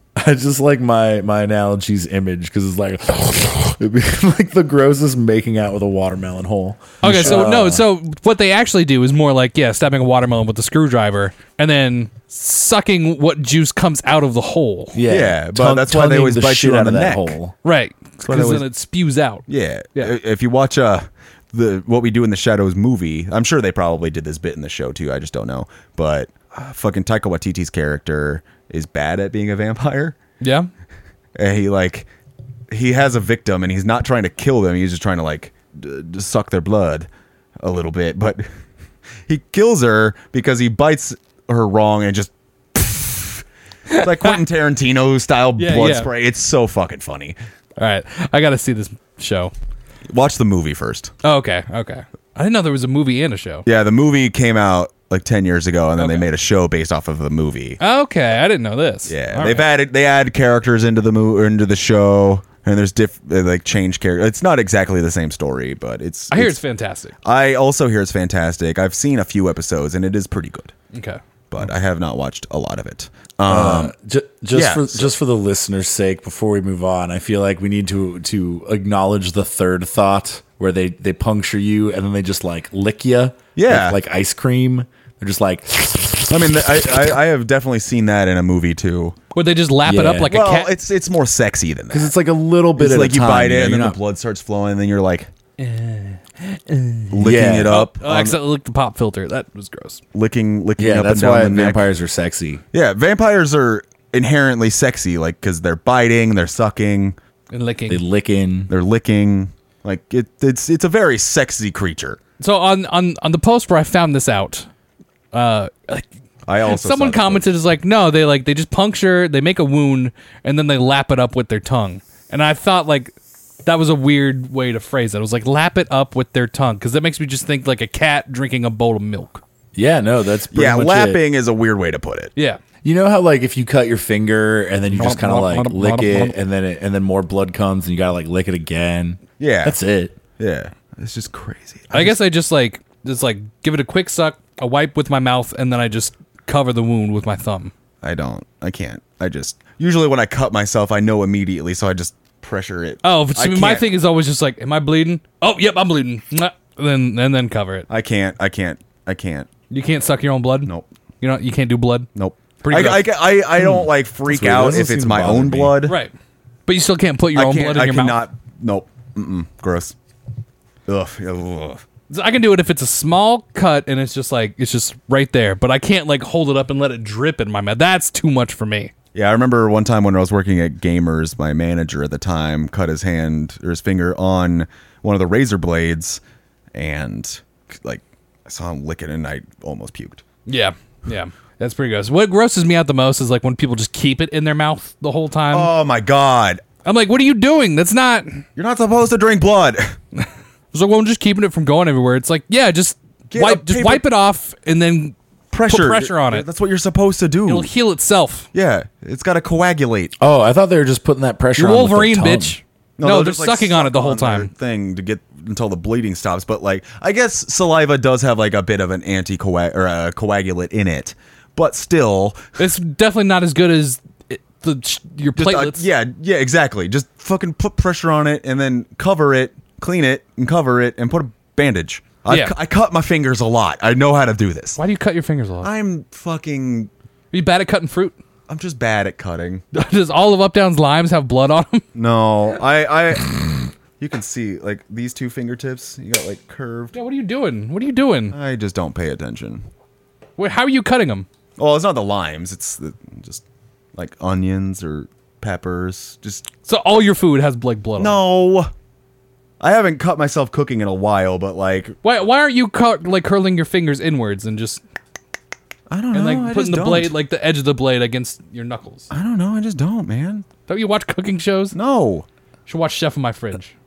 I just like my my analogy's image because it's like it'd be like the grossest making out with a watermelon hole. Okay, so no, so what they actually do is more like yeah, stabbing a watermelon with a screwdriver and then sucking what juice comes out of the hole. Yeah, but that's why they tonguing always the bite you shit on out of the that neck. hole. Right. what I Because was- then it spews out. yeah. Yeah. I- If you watch uh the what we do in the shadows movie, I'm sure they probably did this bit in the show too. I just don't know. But uh, fucking Taika Waititi's character is bad at being a vampire. Yeah. and he like he has a victim and he's not trying to kill them he's just trying to like d- d- suck their blood a little bit but he kills her because he bites her wrong and just it's like Quentin Tarantino style Yeah, blood yeah. spray it's so fucking funny All right. I got to see this show. watch the movie first Oh, okay. Okay. I didn't know there was a movie and a show. yeah the movie came out like 10 years ago and then they Okay. made a show based off of the movie Okay, I didn't know this. Yeah, All they've right. added they add characters into the mo- into the show, and there's diff they, like change character. It's not exactly the same story, but it's. I hear it's fantastic. I also hear it's fantastic. I've seen a few episodes, and it is pretty good, Okay. but I have not watched a lot of it. Uh, ju- just yeah, for so- just for the listener's sake, before we move on, I feel like we need to to acknowledge the third thought where they they puncture you and then they just like lick you, Yeah. like, like ice cream. They're just like, I mean, th- I, I I have definitely seen that in a movie too. Would they just lap it up Yeah. like a Well, cat? it's it's more sexy than that. because it's like a little bit It's at like a you time, bite it, know, and you're then not- Uh, the blood starts flowing, and then you're like licking Yeah. it up, oh, I accidentally licked the pop filter. That was gross. licking licking Yeah, up that's and down why the neck. vampires are sexy. Yeah, vampires are inherently sexy, like because they're biting, they're sucking. And licking. They lick in. they're licking like it, it's it's a very sexy creature So on on on the post where I found this out, uh, like i also someone saw that. commented is like, no, they like they just puncture, they make a wound, and then they lap it up with their tongue. And I thought like that was a weird way to phrase it. It was like lap it up with their tongue because that makes me just think like a cat drinking a bowl of milk. Yeah, no, that's pretty yeah much it. lapping is a weird way to put it Yeah. You know how like if you cut your finger and then you just kind of like lick it and then it, and then more blood comes and you gotta like lick it again. Yeah. that's it. Yeah, it's just crazy. I guess I just like just like give it a quick suck, a wipe with my mouth, and then I just cover the wound with my thumb. I don't. I can't. I just usually when I cut myself, I know immediately, so I just pressure it. Oh, I so my can't- thing is always just like, am I bleeding? Oh, yep, I'm bleeding. Mwah. Then and then cover it. I can't. I can't. I can't. You can't suck your own blood. Nope. You know you can't do blood. Nope. Pretty I, I, I, I don't like freak weird. out Doesn't if seem it's to my bother own me. blood. Right. But you still can't put your I own can't. blood in I your cannot. Nope. Mm-mm. Gross. Ugh. Ugh. mouth. I can do it if it's a small cut and it's just like it's just right there. But I can't like hold it up and let it drip in my mouth. That's too much for me. Yeah, I remember one time when I was working at Gamers, my manager at the time cut his hand or his finger on one of the razor blades, and like I saw him lick it, and I almost puked. Yeah. Yeah. That's pretty gross. What grosses me out the most is like when people just keep it in their mouth the whole time. Oh my god! I'm like, what are you doing? That's not. You're not supposed to drink blood. So well, I'm just keeping it from going everywhere. It's like, yeah, just Get a wipe, just paper- wipe it off, and then pressure, pressure on it. That's what you're supposed to do. it'll heal itself. yeah, it's got to coagulate. Oh, I thought they were just putting that pressure. You're on with their Wolverine, tongue. bitch. No, they're, just, like, sucking on it the suck whole their time. thing to get until the bleeding stops. But like, I guess saliva does have like a bit of an anti coag or a coagulant in it, but still, uh, It's definitely not as good as it, the sh- your Just, uh, platelets. yeah, yeah, exactly. Just fucking put pressure on it and then cover it, clean it, and cover it, and put a bandage. I, Yeah. cu- I cut my fingers a lot. I know how to do this. Why do you cut your fingers off? Are I'm fucking. you bad at cutting fruit? I'm just bad at cutting. Does all of Updown's limes have blood on them? No, I, I. You can see like these two fingertips. You got like curved. Yeah, what are you doing? What are you doing? I just don't pay attention. Wait, how are you cutting them? Well, it's not the limes. It's the, just like onions or peppers. Just So all your food has like blood. on it. no. I haven't cut myself cooking in a while, but like Why, why aren't you cu- like curling your fingers inwards and just I don't and know. like I just putting the don't. blade like the edge of the blade against your knuckles? I don't know. I just don't, man. Don't you watch cooking shows? No, Should watch Chef in My Fridge.